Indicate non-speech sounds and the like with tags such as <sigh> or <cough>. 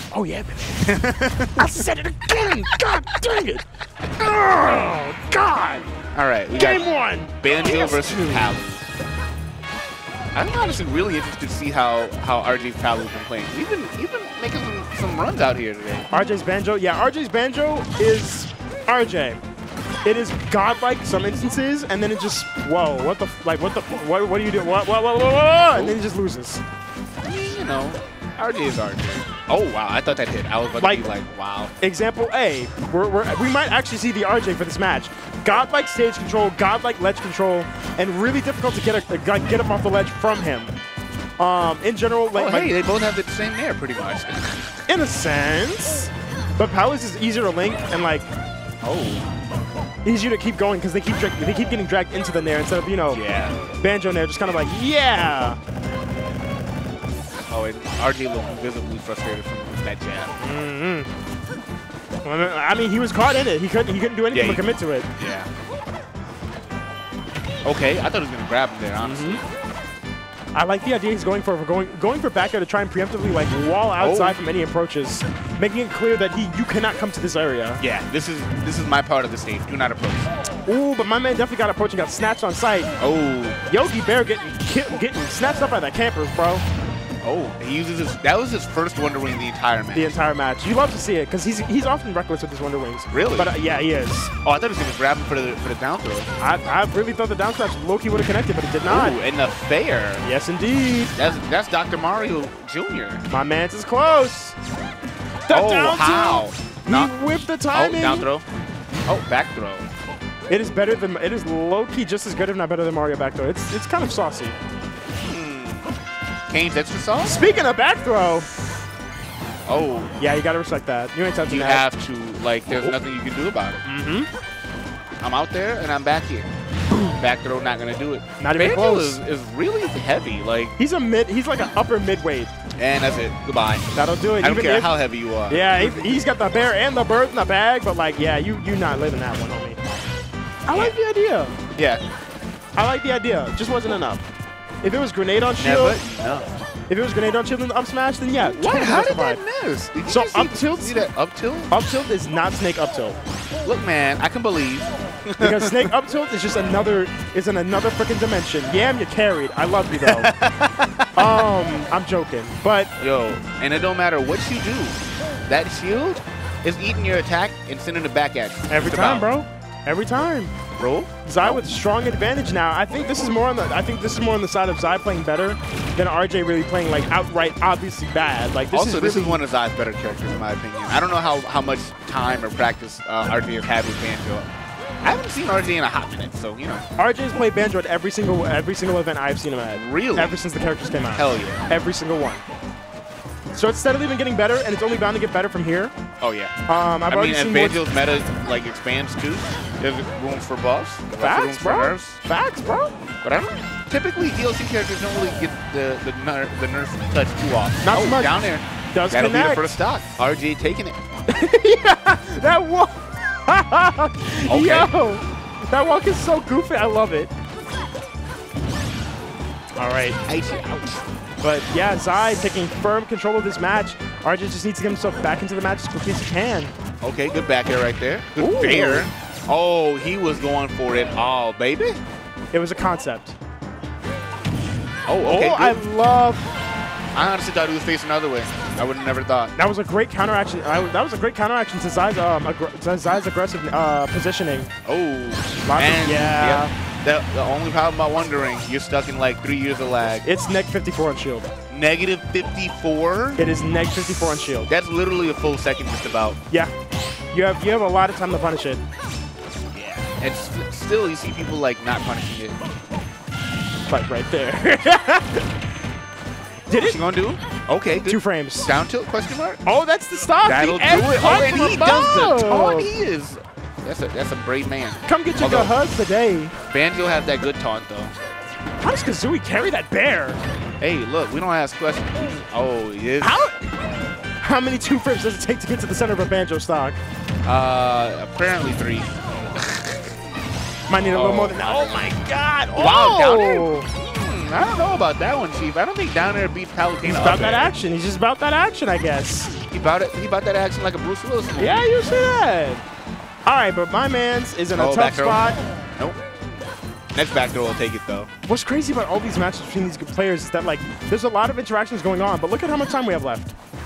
Oh, yeah. I said it again. God dang it. Oh, God. All right, we Game got one. Banjo PS2. versus Palu. I'm honestly really interested to see how how RJ Palu's been playing. He's been he's been making some, some runs out here today. RJ's banjo. Yeah, RJ's banjo is RJ. It is godlike some instances, and then it just whoa, what the like what the what what do you do? What what what what? what, what? And then he just loses. You know, RJ is RJ. Oh wow, I thought that hit. I was about Like- to be like, wow. Example A, we're, we're, we might actually see the RJ for this match. Godlike stage control, godlike ledge control, and really difficult to get a, like, get him off the ledge from him. Um, in general, like, Oh my- hey, they both have the same nair pretty much. in a sense, but Palace is easier to link and like oh easier to keep going because they keep they keep getting dragged into the nair instead of you know yeah. banjo nair just kind of like yeah. Oh, and RJ looked visibly frustrated from that jab. Mm-hmm. I mean, he was caught in it. He couldn't he couldn't do anything Yeah, but commit to it. Yeah. Okay, I thought he was gonna grab him there, honestly. Mm-hmm. I like the idea he's going for, for going going for back air to try and preemptively like wall oh. outside Oh. from any approaches, making it clear that he you cannot come to this area. Yeah, this is this is my part of the stage. Do not approach. Ooh, but my man definitely got approached and got snatched on sight. Oh, Yogi Bear getting getting snatched up by that campers, bro. oh, he uses his. That was his first Wonder Wing the entire match. The entire match. You love to see it because he's he's often reckless with his Wonder Wings. Really? But uh, yeah, he is. Oh, I thought he was gonna grab him for the for the down throw. I, I really thought the down smash Loki would have connected, but it did not. Ooh, and the fair. Yes, indeed. That's that's Dr. Mario Jr. My man's is close. The Oh, down how? He Not- whipped the timing. Oh, down throw. Oh, back throw. It is better than it is low key just as good, if not better than Mario back throw. It's it's kind of saucy. Kane's extra sauce. Speaking of back throw, Oh, yeah, you gotta respect that. You ain't touching you that. have to like. There's nothing you can do about it. Mm-hmm. I'm out there and I'm back here. Back throw, not gonna do it. Not even Banjo close. Is, is really heavy. Like, He's a mid. He's like an upper midweight. And that's it. Goodbye. That'll do it. I don't even care if- how heavy you are. Yeah, he, he's got the bear and the bird in the bag, but like, yeah, you you not living that one, homie. I like the idea. Yeah. I like the idea. Just wasn't enough. If it was grenade on shield, Never. No. if it was grenade on shield and up smash, then yeah. What? totally How did justified. that miss? Did So up tilt- See that up tilt? Up tilt is not snake up tilt Look, man, I can believe. because <laughs> snake up tilt is just another is in another freaking dimension. Yam, you carried. I love you though. <laughs> um, I'm joking, but Yo, and it don't matter what you do. That shield is eating your attack and sending it back at you. every time, about. bro, every time. Bro? Zie with strong advantage now. I think this is more on the I think this is more on the side of Zie playing better than RJ really playing like outright obviously bad. Like this also, is this really, is one of Zie's better characters, in my opinion. I don't know how, how much time or practice uh, RJ has had with Banjo. I haven't seen RJ in a hot minute, so, you know. RJ's played Banjo at every single every single event I've seen him at. Really? Ever since the characters came out. Hell yeah. Every single one. So it's steadily been getting better, and it's only bound to get better from here. Oh, yeah. Um, I've I already mean, seen Banjo's meta, like, expands too, there's room for buffs. facts, for bro. nerfs. Facts, bro. But I don't, typically, DLC characters don't really get the, the, ner the nerf touch too often. Not oh, too much. down there. Does That'll be connect. the first stock. RJ taking it. <laughs> Yeah, that walk. <laughs> Okay. Yo, that walk is so goofy. I love it. All right. But yeah, Zie taking firm control of this match. RJ just needs to get himself back into the match as quickly as he can. Okay, good back air right there. Good Ooh. bear. Oh, he was going for it all, baby. It was a concept. Oh, okay. oh, I love. I honestly thought he was facing another way. I would have never thought. That was a great counteraction. I, that was a great counteraction to Zie's, um, aggr- to Zie's aggressive uh, positioning. Oh, and yeah. The, the only problem about Wonder Wing, you're stuck in like three years of lag. It's neg 54 on shield. Negative 54. It is neg 54 on shield. That's literally a full second, just about. Yeah. You have you have a lot of time to punish it. Yeah. And st- still, you see people like not punishing it. Right, right there. <laughs> Did What's it? he gonna do? Okay, good. Two frames. Down tilt question mark. Oh, that's the stock. That'll the do it. Oh, and he does the above. taunt. He is. That's a that's a brave man. Come get your hugs today. Banjo have that good taunt though. How does Kazooie carry that bear? Hey, look, we don't ask questions. Oh, he is. How? How many two frames does it take to get to the center of a banjo stock? Uh, apparently three. Might need a little Oh. more than that. Oh my god! Wow? Oh! I don't know about that one, Chief. I don't think down air beats Palutena. He's about that action. He's just about that action, I guess. He about it. He about that action like a Bruce Willis. movie. Yeah, you see that. All right, but my man's is in a Oh, tough spot. Nope. Next back throw will take it though. What's crazy about all these matches between these good players is that like there's a lot of interactions going on, but look at how much time we have left.